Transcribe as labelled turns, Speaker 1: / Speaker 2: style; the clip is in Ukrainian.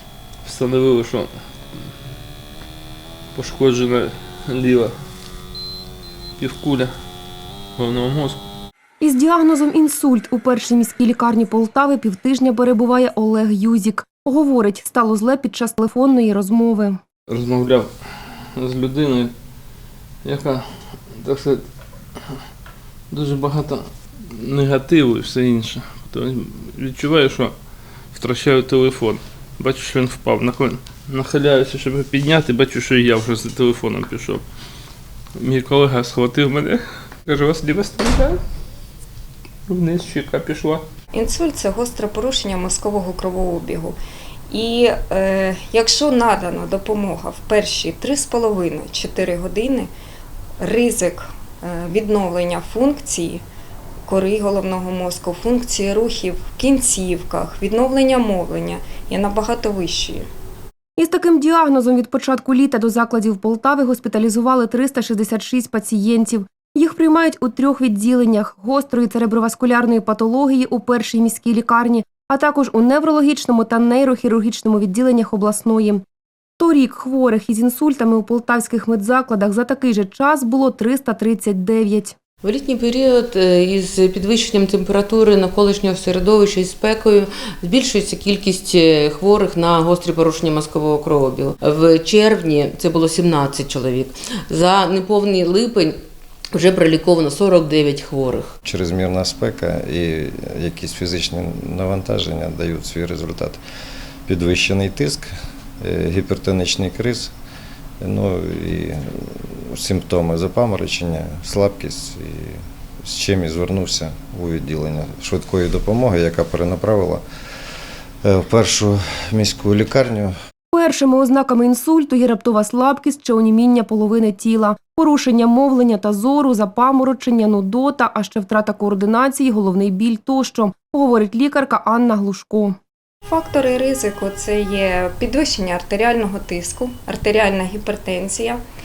Speaker 1: встановили, що пошкоджена ліва півкуля головного мозку.
Speaker 2: Із діагнозом інсульт у першій міській лікарні Полтави півтижня перебуває Олег Юзік. Говорить, стало зле під час телефонної розмови.
Speaker 1: Розмовляв з людиною, яка, так сказати, дуже багато негативу і все інше. То відчуваю, що втрачаю телефон. Бачу, що він впав. Нахиляюся, щоб підняти, бачу, що я вже за телефоном пішов. Мій колега схватив мене, каже, вас ліва стріляє. Вниз щека пішла.
Speaker 3: Інсульт це гостре порушення мозкового кровообігу. І е, якщо надана допомога в перші 3,5-4 години, ризик е, відновлення функції кори головного мозку, функції рухів кінцівках, відновлення мовлення є набагато вищою.
Speaker 2: Із таким діагнозом від початку літа до закладів Полтави госпіталізували 366 пацієнтів. Їх приймають у трьох відділеннях гострої цереброваскулярної патології у першій міській лікарні, а також у неврологічному та нейрохірургічному відділеннях обласної. Торік хворих із інсультами у полтавських медзакладах за такий же час було 339.
Speaker 4: В літній період е, із підвищенням температури навколишнього середовища і спекою збільшується кількість е, хворих на гострі порушення мозкового кровообігу. В червні це було 17 чоловік. За неповний липень вже проліковано 49 хворих.
Speaker 5: Чрезмірна спека і якісь фізичні навантаження дають свій результат. Підвищений тиск, е, гіпертонічний криз, ну і симптоми запаморочення, слабкість. І з чим і звернувся у відділення швидкої допомоги, яка перенаправила е, в першу міську лікарню
Speaker 2: Першими ознаками інсульту є раптова слабкість чи оніміння половини тіла, порушення мовлення та зору, запаморочення, нудота, а ще втрата координації, головний біль тощо, говорить лікарка Анна Глушко.
Speaker 3: Фактори ризику це є підвищення артеріального тиску, артеріальна гіпертензія,